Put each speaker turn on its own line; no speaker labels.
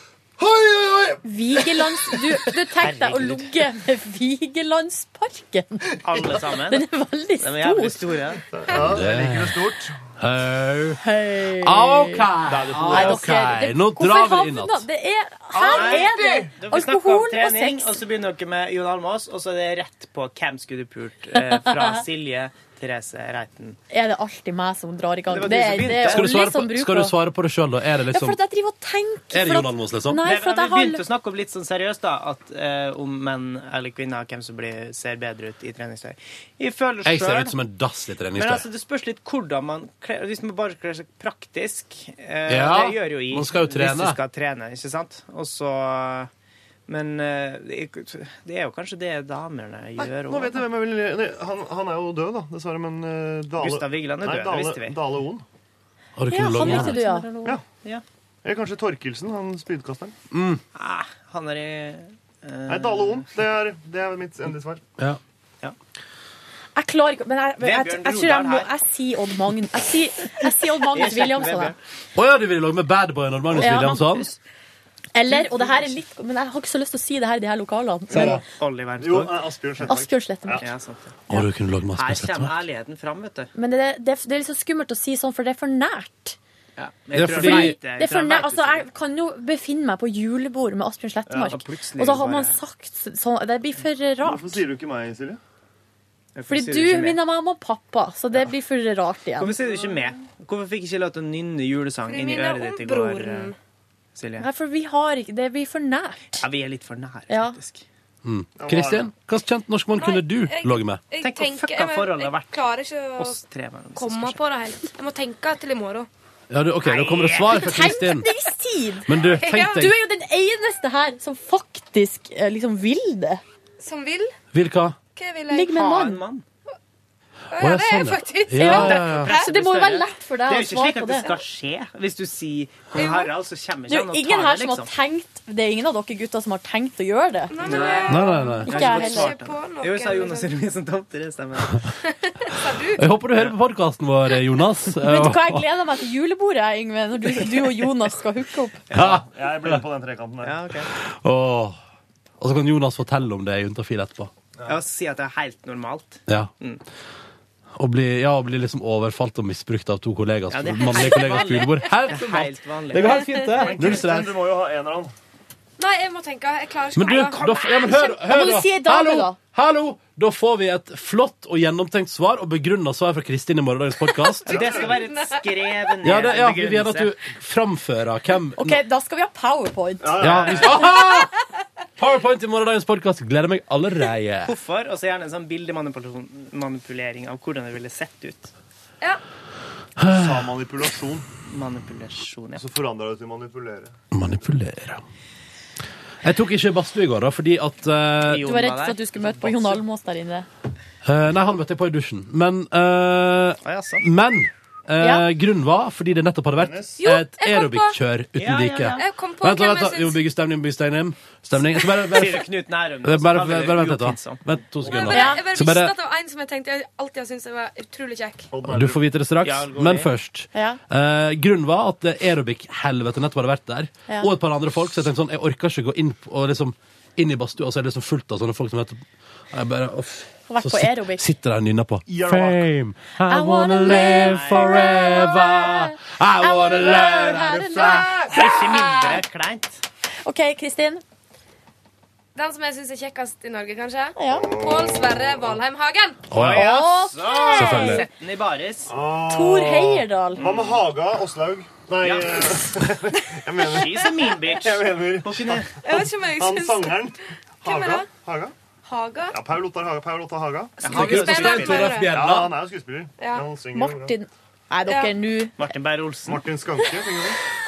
Hoi, hoi, hoi!
Vigelands... Du, du tenk deg å ligge med Vigelandsparken.
Alle sammen.
Den er veldig
De er
stor.
jævlig store.
Ja, jeg liker det stort.
Hei.
Hei.
Ah, OK,
er det på det.
OK.
Nei, dere-
Nå
Hvorfor
drar vi inn
havna-
igjen.
Det er, her er det
Vi snakker
alkohol
om
og
trening, altså.
sex.
og så begynner dere med Jon Almaas, og så er det rett på Hvem skulle du pult? eh, Fra Silje Therese Reiten.
Er det alltid meg som drar i gang?
Det var
Det,
du som
er- det,
begynte.
er
Skal du
Olle
svare
som
på, skal
bruker
du
å-
svare på det sjøl, da? Er det
Ja, for
liksom
at jeg driver og tenker
Er det
for at-
Jon Almaas, liksom?
Nei,
Nei,
for
men
at jeg
vi
har
begynte å snakke om litt sånn seriøst, da. At, eh, om menn eller kvinner, hvem som blir, ser bedre ut i treningstøy. Jeg føler
Jeg ser
selv-
ut som en dass i
Men altså,
treningstøy.
det spørs litt hvordan man kler Hvis man bare kler seg praktisk eh,
Ja,
Det gjør jo i
man skal jo trene.
hvis du skal trene, ikke sant? Og så Men eh, det er jo kanskje det damene gjør
Nå vet jeg hvem jeg vil nei, han, han er jo død, da, dessverre, men eh, Dale
Gustav Vigeland er
Nei,
død, det
Dale,
visste vi.
Dale Oen.
Har du
Ja,
kunnet
han
logge
likte
inn?
du, ja.
Ja.
Ja.
Eller kanskje Torkelsen, han spydkasteren.
Ah, han er i eh,
Nei, Dale Oen. Det er, det er mitt endelige svar.
Ja.
Jeg klarer ikke Men jeg, jeg, jeg,
Vebjørn
tror jeg
Brodal
må
her.
Jeg sier Odd Magnus. Jeg sier, jeg sier Odd Magnus Williamson. jeg.
Å ja, du ville logge med badboyen og Magnus
Ja.
Williamson?
Eller, og det her er litt Men jeg har ikke så lyst til å si det her i de her lokalene.
Sier
Men
det.
Oliver
Jo, eh, Asbjørn Slettemark.
Asbjørn Slettemark.
Ja, sant, ja.
Å, du kunne logge med
Her
Asbjørn Slettemark.
kommer ærligheten fram, vet du.
men det, det, det er litt så skummelt å si sånn, for det er for nært.
Ja.
Det er
tror
fordi-
han
Fordi
vet jeg
Det er
tror
for
han
nært.
vet
Altså, jeg kan jo befinne meg på julebord med Asbjørn Slettemark,
Ja, og
og,
plutselig
så har
bare-
man sagt sånn Det blir for rart.
Hvorfor sier du ikke meg, Silje?
Hvorfor
Fordi
sier
du
ikke mer?
minner meg om han pappa, så det blir for rart igjen.
Hvorfor sier du ikke med? Hvorfor fikk ikke jeg lov til å nynne julesang
Fordi
inn i
vi minner
øret ditt i
om
går,
broren.
eh, Silje?
Nei, for vi har ikke Det blir for nært.
Ja, vi er litt for nære,
Ja.
faktisk.
Mm. Kristin, hva slags kjent norsk mann kunne du
jeg-
logge med?
Jeg
Tenk hvor
tenker-
fucka
jeg- men
forholdet har vært.
Jeg klarer ikke å
Oss tre mann.
komme på det helt. Jeg må tenke til i morgen.
Ja, du, ok, Nå kommer det svar fra Kristin.
Tenkningstid!
Men du, tenk
Du
deg
er jo den eneste her som faktisk eh, liksom vil det.
Som vil.
Vil hva?
Hva vil jeg?
Ligg med en mann.
Ja, det er faktisk
sånn, Ja, ja, ja.
Så det må jo være lett for deg
Det er jo
å
ikke
svare
slik
på
at det
det.
skal skje. Hvis du sier kong Harald, så kommer
Det
ikke
er
han og
jo ingen
tar
her
det,
som har
liksom.
tenkt Det er ingen av dere gutter som har tenkt å gjøre det.
Nei,
eh,
Nei, nei, nei.
Ikke jeg heller.
Jo,
liksom.
jeg sa Jonas Eliassen Tofte, det stemmer.
Jeg håper du hører på podkasten vår, eh, Jonas.
Vet du hva, jeg gleder meg til julebordet, jeg, Yngve, når du, du og Jonas skal hooke opp.
Eh, Ja.
Jeg ble med på den trekanten der.
Åh. Og så kan Jonas fortelle om det i Juntafil etterpå.
Jeg vil si at det er helt normalt.
Ja. Og bli, ja, og bli liksom overfalt og misbrukt av to kollegas,
Ja, det er helt
mannlige kollegas
vanlig.
julebord. Helt
Det er
normalt.
helt vanlig.
Det går helt fint, det. Null stress.
Du må jo ha en eller annen.
Nei, jeg må tenke. Jeg klarer
Men du,
ikke
da, ja, men hør,
Da
hør
må du
da.
si ei dame,
Hallo!
da.
Hallo! Da får vi et flott og gjennomtenkt svar og begrunna svar fra Kristin i morgendagens podkast.
Det skal være et skrevet ned
Ja, det, ja, vi vil gjerne at
begrunnelse.
du framfører hvem
OK, da skal vi ha powerpoint.
ja, vi skal, Aha! Powerpoint i morgendagens podkast. Gleder meg allerede.
Hvorfor? Og så gjerne en sånn bildemanipulering av hvordan det ville sett ut.
Ta manipulasjon,
Manipulasjon, ja.
så forandrer det til manipulere.
Manipulere. Jeg tok ikke badstue i går, da, fordi at eh,
Du var redd for at du skulle møte på Jon Almaas der inne.
Eh, nei, han møtte jeg på i dusjen. Men, eh,
Å, sånn. jaså.
men eh,
Ja.
grunnen var fordi det nettopp hadde vært
Hennes.
Jo,
et
jeg kom på.
aerobic-kjør uten
Ja, ja,
like.
ja.
Jeg kom på
Vent, vent,
hvem jeg
vent, vi må
syns
bygge stemning. bygge stemning, stemning. Så bare, bare,
Sier du Knut Nærum,
bare,
så
bare,
kan vi
bare,
det
bare vent litt, da.
utvilsomt.
Vent to
Jeg
sekunder.
bare, jeg bare
Så
visste
bare-
at det var en som jeg tenkte jeg alltid har syntes var utrolig kjekk.
Du får vite det straks.
Ja, det går
Men
ned.
først.
Ja.
Eh, grunnen var at det aerobic-helvete nettopp hadde vært der.
Ja.
Og et par andre folk. Så jeg tenkte sånn, jeg orker ikke gå inn, på- og liksom, inn i badstua, og så er det liksom fullt av sånne folk som heter jeg bare, uff.
Har vært
Så
på
sit-
aerobic.
sitter der og nynner på
Gjør det
Fame, I wanna
wanna
live
live
forever I wanna learn how to
Ah,
fly
Det er ikke mindre kleint.
OK, Kristin.
Den som jeg syns er kjekkest i Norge, kanskje.
Ja.
Pål Sverre Valheim Hagen.
Å, ja. Selvfølgelig.
OK.
Sett den i baris.
Tor Heyerdahl.
Ah. Hva med Haga Åslaug? Nei,
Ja.
eh,
She's a mean bitch.
jeg mener
Hun kunne
Jeg vet ikke om jeg
han
syns
sangeren.
Hvem er
Haga?
det?
Haga?
Haga.
Ja, Paul Ottar Haga. Paul Ottar Haga.
Skuespiller.
Tor F.
Ja,
Bjerna
han er jo skuespiller.
Ja.
Han synger jo bra.
Martin Nei, dere,
Ja.
nå
Martin Beyer-Olsen.
Martin Skanke. synger han.